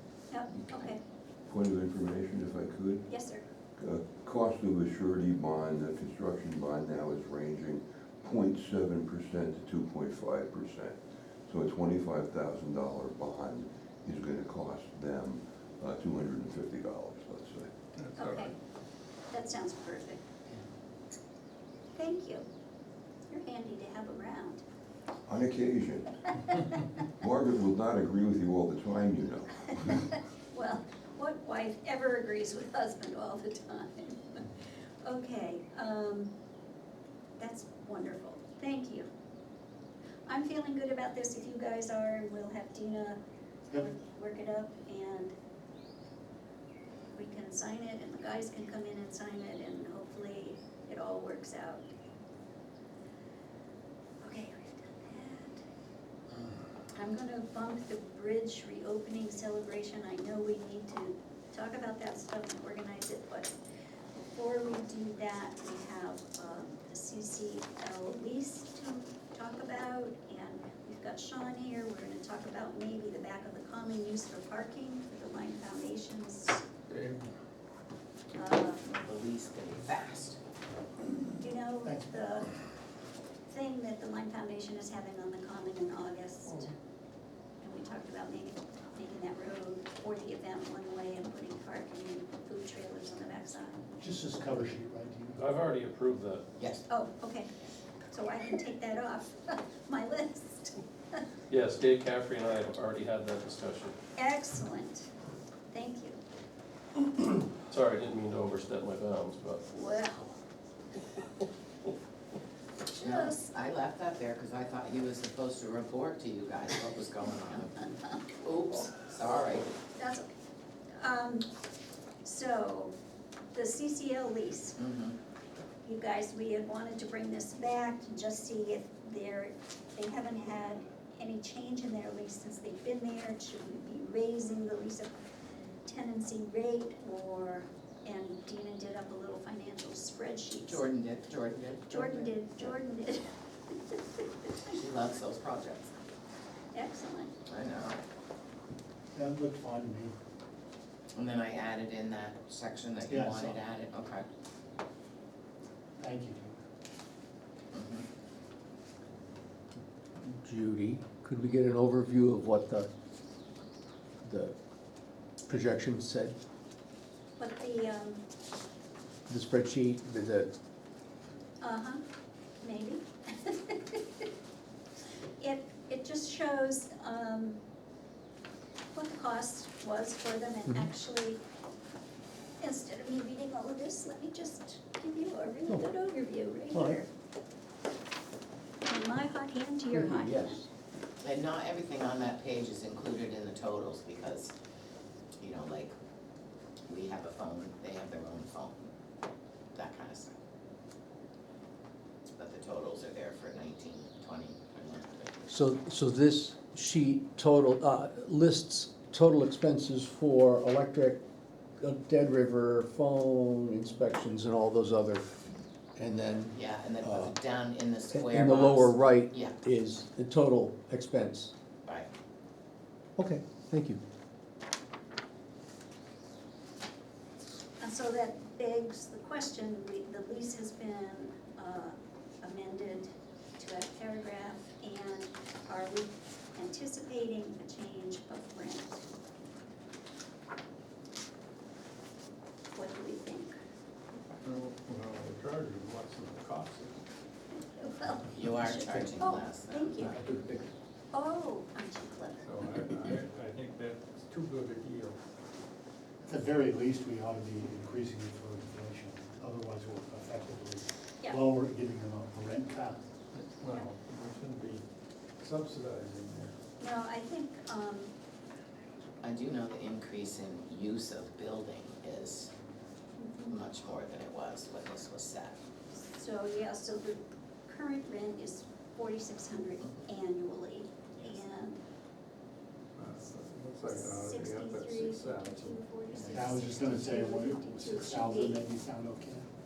Oh, okay, Point of information, if I could, yes, sir. uh, cost of a surety bond, the construction bond now is ranging 0.7 percent to two point five percent. So a twenty-five thousand dollar bond is gonna cost them uh, two hundred and fifty dollars, let's say. That's all Okay. right. That sounds perfect. Thank you. You're handy to have around. On occasion. Margaret will not agree with you all the time, you know. Well, what wife ever agrees with husband all the time? Okay, um, that's wonderful, thank you. I'm feeling good about this, if you guys are, and we'll have Dina Yep. work- work it up, and we can sign it, and the guys can come in and sign it, and hopefully it all works out. Okay, we've done that. Uh, I'm gonna bump the bridge reopening celebration, I know we need to talk about that stuff and organize it, but before we do that, we have, um, a CCL lease to talk about, and we've got Sean here, we're gonna talk about maybe the back of the common use for parking for the Lime Foundation's, uh, The lease getting fast. you know, Thanks. the thing that the Lime Foundation is having on the common in August. And we talked about making, making that road for the event one way and putting parking and food trailers on the backside. Just this cover sheet, right? Do you- I've already approved that. Yes. Oh, okay, so I can take that off my list. Yes, Dave Caffrey and I have already had that discussion. Excellent, thank you. Sorry, I didn't mean to overstep my bounds, but Well. No, Just, I left that there because I thought he was supposed to report to you guys what was going on. Oops, sorry. that's okay. Um, so, the CCL lease. Mhm. you guys, we had wanted to bring this back and just see if there, they haven't had any change in their lease since they've been there. Should we be raising the lease of tenancy rate or, and Dina did up a little financial spreadsheet. Jordan did, Jordan did. Jordan did, Jordan did. She loves those projects. Excellent. I know. That looked fine to me. And then I added in that section that you Yeah, I wanted saw. added, okay. Thank you. Mhm. Judy, could we get an overview of what the, the projection said? But the, um, The spreadsheet, the- the, Uh-huh, maybe. It, it just shows, um, what the cost was for them and Mhm. actually, instead of me reading all of this, let me just give you a really good overview Oh. All right right. here. From my hot hand to your hot hand. Mm-hmm. yes, And not everything on that page is included in the totals because, you know, like, we have a phone, they have their own phone, that kind of stuff. But the totals are there for nineteen, twenty, twenty-one, twenty-two. so, so this sheet total, uh, lists total expenses for electric, uh, Dead River, phone inspections and all those other, and then Yeah, and then Uh, down in the square in the lower box- right Yeah, is the total expense. right, Okay, thank you. And so that begs the question, we- the lease has been uh, amended to that paragraph, and are we anticipating a change of rent? What do we think? Well, you are should- charging oh, less than. Thank you. Oh, aren't you clever? So I, I, I think that's too good a deal. At the very least, we ought to be increasing it for inflation, otherwise we're effectively Yeah. lower, giving them a rent cut. Well, we shouldn't be subsidizing there. No, I think, um, I do know the increase in use of building is much more than it was when this was set. so, yeah, so the current rent is forty-six hundred annually, and Uh, so it Looks like, uh, they got that Sixty-three, six two thousand. forty-six. Yeah, I was just gonna say, what, 52, six thousand, should that be- you sound okay.